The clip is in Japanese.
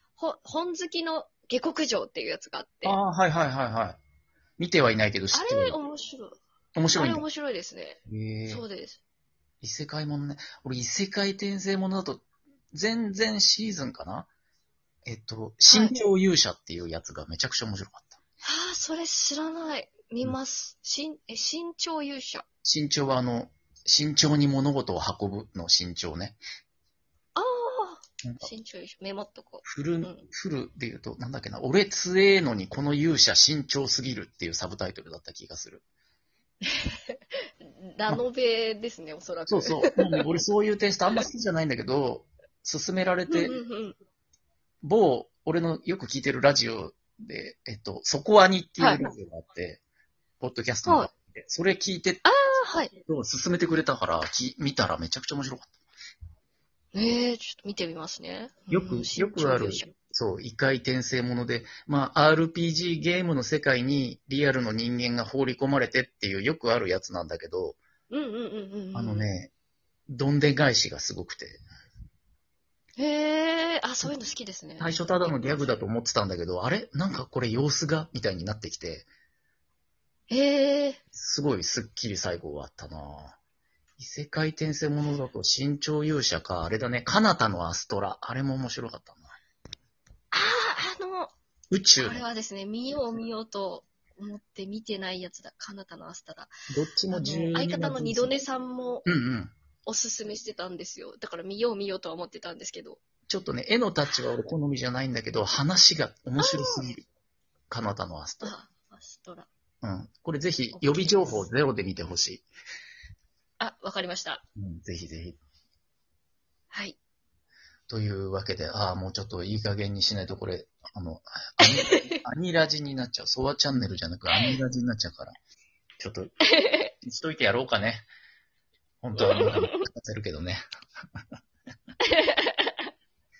本本好きの下克上っていうやつがあって、あああー、はいはいはいはい。見てはいないけど知ってれる。面白い。面白あいれんだ。面白いですね。へえそうです。異世界ものね。俺異世界転生ものだと、全然シーズンかなえっと、新潮勇者っていうやつがめちゃくちゃ面白かった。ああ、それ知らない。見ます。新、え、新潮勇者。新潮はあの、慎重に物事を運ぶの慎重ね。ああ、なんか新潮勇者。メモっとこフル、んフルで言うと、なんだっけな、俺強えのにこの勇者慎重すぎるっていうサブタイトルだった気がする。う。ラノベですね、おそらく。そうそう。もうね俺そういうテイストあんま好きじゃないんだけど、勧められてうん、うんうん、某、俺のよく聞いてるラジオで、えっと、そこアニっていうラジオがあって、ポッドキャストがあって、それ聞いて、あはい。勧めてくれたから、き見たらめちゃくちゃ面白かった。ええちょっと見てみますね。よくうんよくある新潮勇者そう、異界転生もので、まあ、RPG ゲームの世界にリアルの人間が放り込まれてっていうよくあるやつなんだけど、うんうんうんうんうん。あの。ね、どんでん返しがすごくて、へえあ、そういうの好きですね。最初ただのギャグだと思ってたんだけど、あれなんかこれ様子がみたいになってきて、へえすごいスッキリ最後はあったなぁ異世界転生ものだと、新潮勇者か、あれだね、彼方のアストラ。あれも面白かったなああ、あの、宇宙あれの、はですね、見よう見ようと思って見てないやつだ。カナタのアスタだ。どっちもあの12相方の二度ね寝さんもうんうん。おすすめしてたんですよ。だから見よう見ようとは思ってたんですけど。ちょっとね、絵のタッチは俺好みじゃないんだけど、話が面白すぎる。カナタのアスタ。あ、アストラ。うん。これぜひ予備情報ゼロで見てほしあ、わかりました。い。うん、ぜひぜひ。はい。というわけで、ああ、もうちょっといい加減にしないとこれ、あの、アニ アニラジになっちゃう。ソワチャンネルじゃなくアニラジになっちゃうから。ちょっと、しといてやろうかね。本当はなんか任せるけ どね。